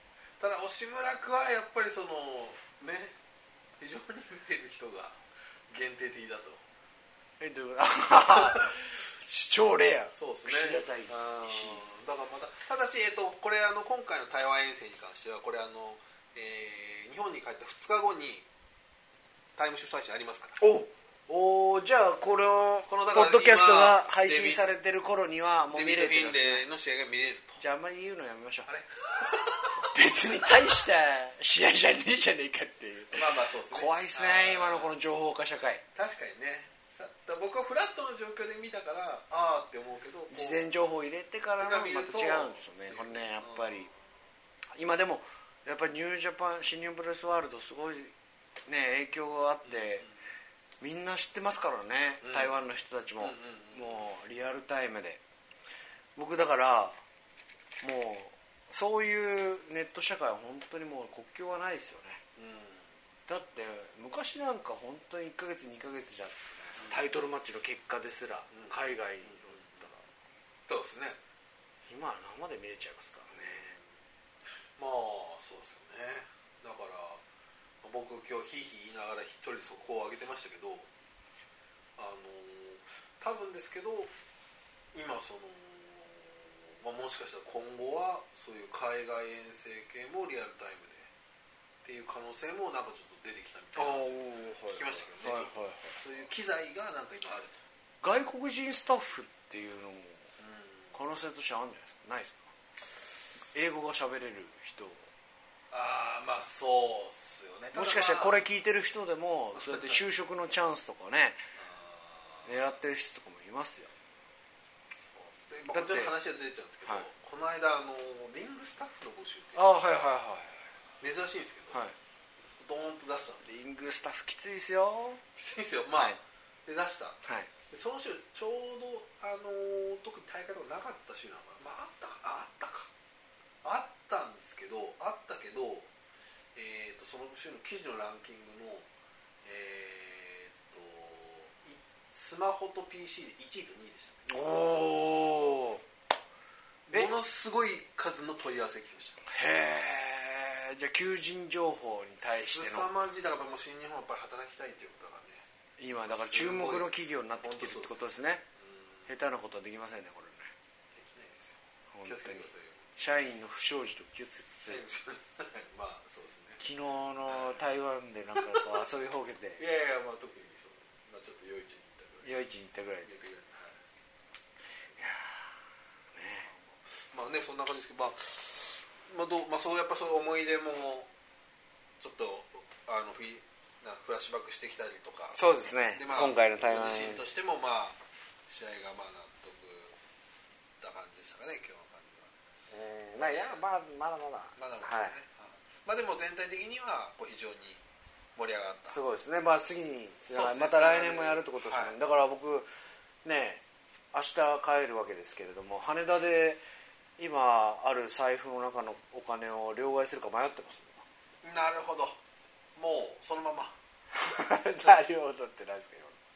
ただ押村区はやっぱりそのね非常に見てる人が限定的だとえどういうこと 超レアそうですね櫛田対あー石井だからまたただし、えっと、これあの今回の台湾遠征に関してはこれあの、えー日本に帰った2日後にタイムシフト配信ありますからおおーじゃあこのこのだかポらッドキャスト今が配デビ信されてる頃にはもうデ見ビッれド・てフィるんンです、ね、レイの試合が見れるとじゃああんまり言うのやめましょうあれ 別に大した試合じゃねえじゃねえかっていうまあまあそうですね怖いっすあーね今のこの情報化社会確かにねさだ僕はフラットの状況で見たからああって思うけどこう事前情報入れてからのまた違うんですよねこれねやっぱり今でもやっぱりニュージャパン新日本プロレスワールドすごいね影響があってみんな知ってますからねうん台湾の人たちももうリアルタイムで僕だからもうそういうネット社会は本当にもう国境はないですよねうんだって昔なんか本当に1ヶ月2ヶ月じゃタイトルマッチの結果ですら海外に行ったらそうですね今は生で見れちゃいますからねまあそうですよねだから僕今日ヒーヒー言いながら一人で速報を上げてましたけどあのー多分ですけど今その、まあ、もしかしたら今後はそういう海外遠征系もリアルタイムでっていう可能性もなんかちょっと出てきたみたいな聞きましたけどね、そういう機材がなんか今あると外国人スタッフっていうのも可能性としてあるんじゃないですかないですか英語が喋れる人ああまあそうっすよねもしかしたらこれた聞いだまあてる人でもそうやって就職のチャンスとか ね狙ってる人とかもいますよそうっすねまあこっちの話はずれちゃうんですけど、はいこの間あのリングスタッフの募集ってあはいはい珍しいんですけど、はいはドーンと出したんでいリングスタッフきついですよすよ 先生まあ、はいで出したはいでその週ちょうど、あのー特に大会とかなかった週なのかな、まあ、あったかああったかあったんですけどあったけど、えー、とその週の記事のランキングのえー、といスマホと PC で1位と2位でしたおおえものすごい数の問い合わせが来てましたへえじゃあ求人情報に対して凄のまじいだからもう新日本はやっぱり働きたいということがね今だから注目の企業になってきてるってことですね下手なことはできませんねこれねできないですよ本気当をにつけてくだ さいよ社員の不祥事と気をつけてくださいまあそうですね昨日の台湾でなんかこう遊びほうけて いやいやまあ特にそう、まあ、ちょっと夜市に行ったぐらい夜市に行ったぐらいで寝てぐらいはいまあねそんな感じですけどまあまあどう、まあ、そうやっぱそういう思い出もちょっとあのフィなフラッシュバックしてきたりとかそうですねでまあ今回の台湾ご自身としてもまあ試合がまあ納得いった感じでしたかね今日のうん感じはまあいやまあまだまだまだまはだいね、はいまあでも全体的にはこう非常に盛り上がったすごいですねまあ次につながそうでるますねた来年もやるってことですね、はいだから僕ね明日帰るわけですけれども羽田で今ある財布の中のお金を両替するか迷ってますなるほどもうそのまま なるほどってなんですか